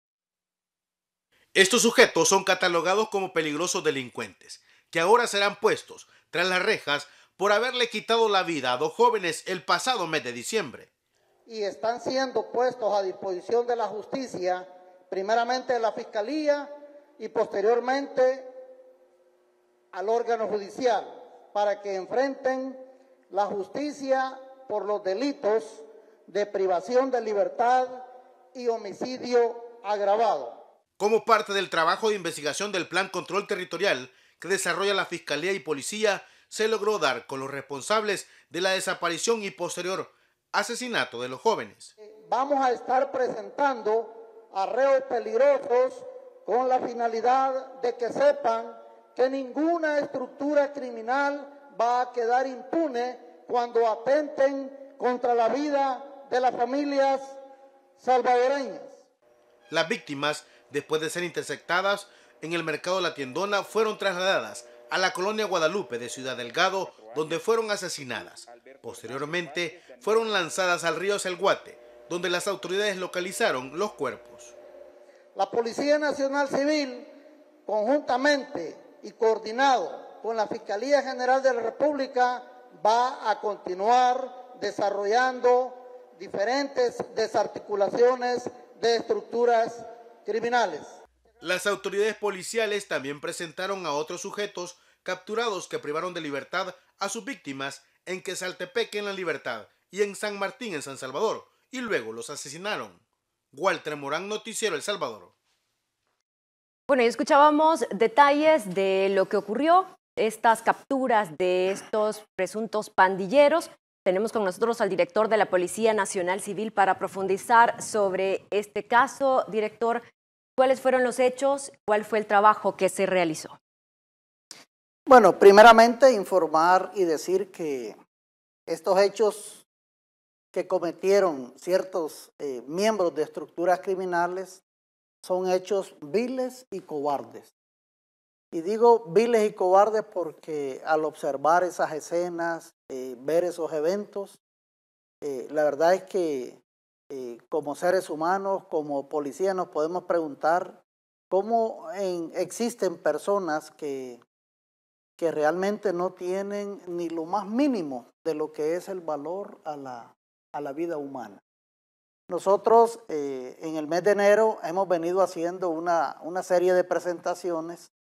Estos sujetos son catalogados como peligrosos delincuentes, que ahora serán puestos tras las rejas por haberle quitado la vida a dos jóvenes el pasado mes de diciembre. Y están siendo puestos a disposición de la justicia, primeramente de la Fiscalía y posteriormente al órgano judicial, para que enfrenten la justicia por los delitos de privación de libertad y homicidio agravado. Como parte del trabajo de investigación del Plan Control Territorial que desarrolla la Fiscalía y Policía, se logró dar con los responsables de la desaparición y posterior asesinato de los jóvenes. Vamos a estar presentando arreos peligrosos con la finalidad de que sepan que ninguna estructura criminal va a quedar impune cuando atenten contra la vida de las familias salvadoreñas. Las víctimas después de ser interceptadas en el mercado La Tiendona, fueron trasladadas a la colonia Guadalupe de Ciudad Delgado, donde fueron asesinadas. Posteriormente, fueron lanzadas al río Selguate, donde las autoridades localizaron los cuerpos. La Policía Nacional Civil, conjuntamente y coordinado con la Fiscalía General de la República, va a continuar desarrollando diferentes desarticulaciones de estructuras criminales. Las autoridades policiales también presentaron a otros sujetos capturados que privaron de libertad a sus víctimas en Quesaltepeque en la Libertad y en San Martín en San Salvador, y luego los asesinaron. Walter Morán, Noticiero El Salvador. Bueno, y escuchábamos detalles de lo que ocurrió, estas capturas de estos presuntos pandilleros. Tenemos con nosotros al director de la Policía Nacional Civil para profundizar sobre este caso. Director, ¿cuáles fueron los hechos? ¿Cuál fue el trabajo que se realizó? Bueno, primeramente informar y decir que estos hechos que cometieron ciertos eh, miembros de estructuras criminales son hechos viles y cobardes. Y digo viles y cobardes porque al observar esas escenas, eh, ver esos eventos, eh, la verdad es que como seres humanos, como policías, nos podemos preguntar cómo existen personas que, que realmente no tienen ni lo más mínimo de lo que es el valor a la, a la vida humana. Nosotros en el mes de enero hemos venido haciendo una, una serie de presentaciones